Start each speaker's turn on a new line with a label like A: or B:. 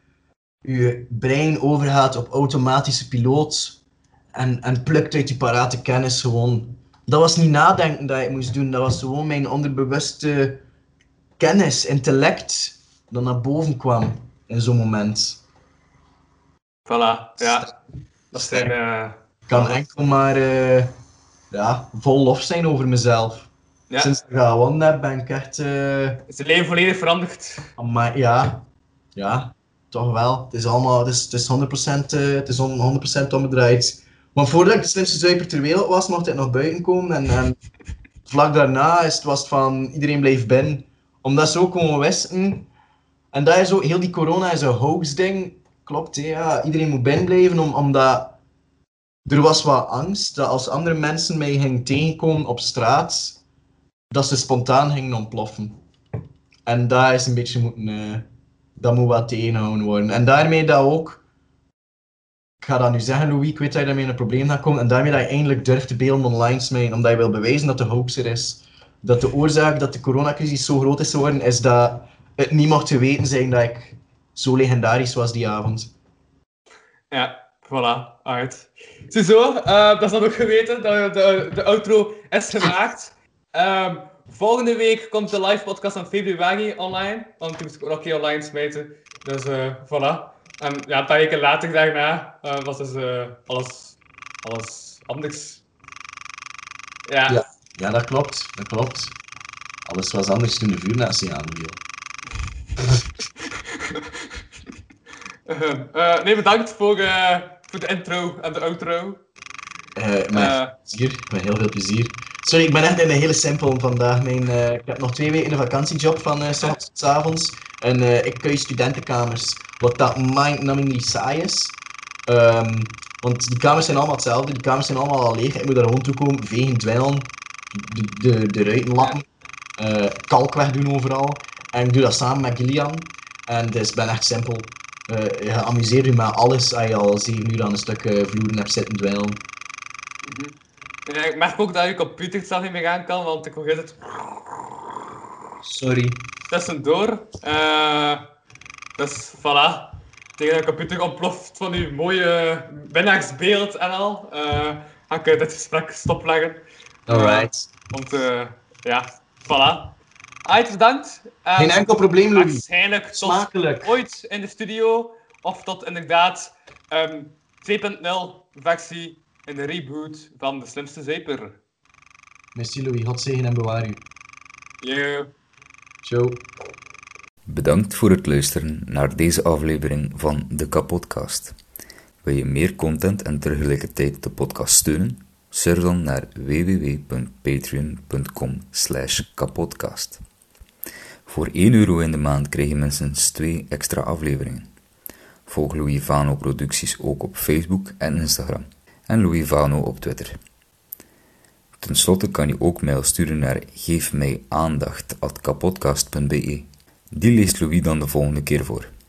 A: je brein overgaat op automatische piloot en, en plukt uit die parate kennis gewoon. Dat was niet nadenken dat ik moest doen, dat was gewoon mijn onderbewuste kennis, intellect, dat naar boven kwam in zo'n moment.
B: Voilà, ja. Dat zijn... eh,
A: Ik kan enkel maar eh, ja, vol lof zijn over mezelf.
B: Ja.
A: Sinds ik dat gewonnen heb, ben ik echt... eh,
B: zijn leven volledig veranderd.
A: Maar ja, ja, toch wel. Het is allemaal, het is, het is 100%, eh, het is on- 100% omgedraaid. Want voordat ik de slimste zuiper ter wereld was, mocht ik nog buiten komen. En, en vlak daarna is het, was het van iedereen blijft binnen. Omdat ze ook gewoon wisten. En daar is ook heel die corona is een hoax-ding. Klopt, hè, ja. Iedereen moet binnen blijven, om, omdat er was wat angst dat als andere mensen mij gingen tegenkomen op straat, dat ze spontaan gingen ontploffen. En daar is een beetje moeten, eh, dat moet wat tegenhouden worden. En daarmee dat ook, ik ga dat nu zeggen Louis, ik weet dat je daarmee in een probleem gaat komen, en daarmee dat je eindelijk durft de beelden online smijten, omdat je wil bewijzen dat de hoax er is. Dat de oorzaak dat de coronacrisis zo groot is geworden, is dat het niet mocht te weten zijn dat ik zo legendarisch was die avond.
B: Ja, voilà, uit. Ziezo, eh, dat is dan ook geweten, dat de, de outro is gemaakt. Ehm, volgende week komt de live podcast van februari online, want die moest ik ook nog een keer online smijten. Dus eh, voilà. En ja, een paar weken later daarna eh, was dus eh, alles, alles anders. Ja.
A: ja. Ja, dat klopt, dat klopt. Alles was anders toen de vuurnatie aanviel.
B: Ehm, eh, nee, bedankt voor, eh, voor de intro en de outro.
A: Eh maar plezier, met heel veel plezier. Sorry, ik ben echt in een hele simpel vandaag. Mijn, eh, ik heb nog twee weken een vakantiejob van eh, s ochtends tot 's avonds. En eh, ik kun studentenkamers, wat dat mind-numbingly saai is. Ehm, want die kamers zijn allemaal hetzelfde, die kamers zijn allemaal al leeg. Ik moet daar gewoon toe komen, vegen, dweilen, de, de, de ruiten lappen, eh, kalk wegdoen overal. En ik doe dat samen met Gillian. En dus ik ben echt simpel. Eh, je amuseert je met alles als je al zeven uur aan een stuk eh, vloeren hebt zitten dweilen.
B: Ja, ik merk ook dat je computer het zelf niet meer aan kan, want ik hoor heel het
A: Sorry.
B: tussendoor. Eh dus voilà. Tegen de computer ontploft van uw mooie winnaarsbeeld en al. eh, ga ik eh, dit gesprek stopleggen.
A: Alright.
B: Want eh, ja, voilà. Uit, bedankt. Eh,
A: Geen enkel probleem, Louis.
B: Waarschijnlijk tot ooit in de studio. Of tot inderdaad ehm 2.0 versie in de reboot van de slimste zeper.
A: Merci Louis, God zegen en bewaar u.
B: Yeah.
A: Ciao.
C: Bedankt voor het luisteren naar deze aflevering van de Kapodcast. Wil je meer content en tegelijkertijd de podcast steunen? Surf dan naar www.patreon.com kapodcast. Voor 1 euro in de maand krijg je minstens 2 extra afleveringen. Volg Louis Vano producties ook op Facebook en Instagram en Louis Vano op Twitter. Ten slotte kan je ook mail sturen naar geefmijaandacht.kapodcast.be. Die leest Louis dan de volgende keer voor.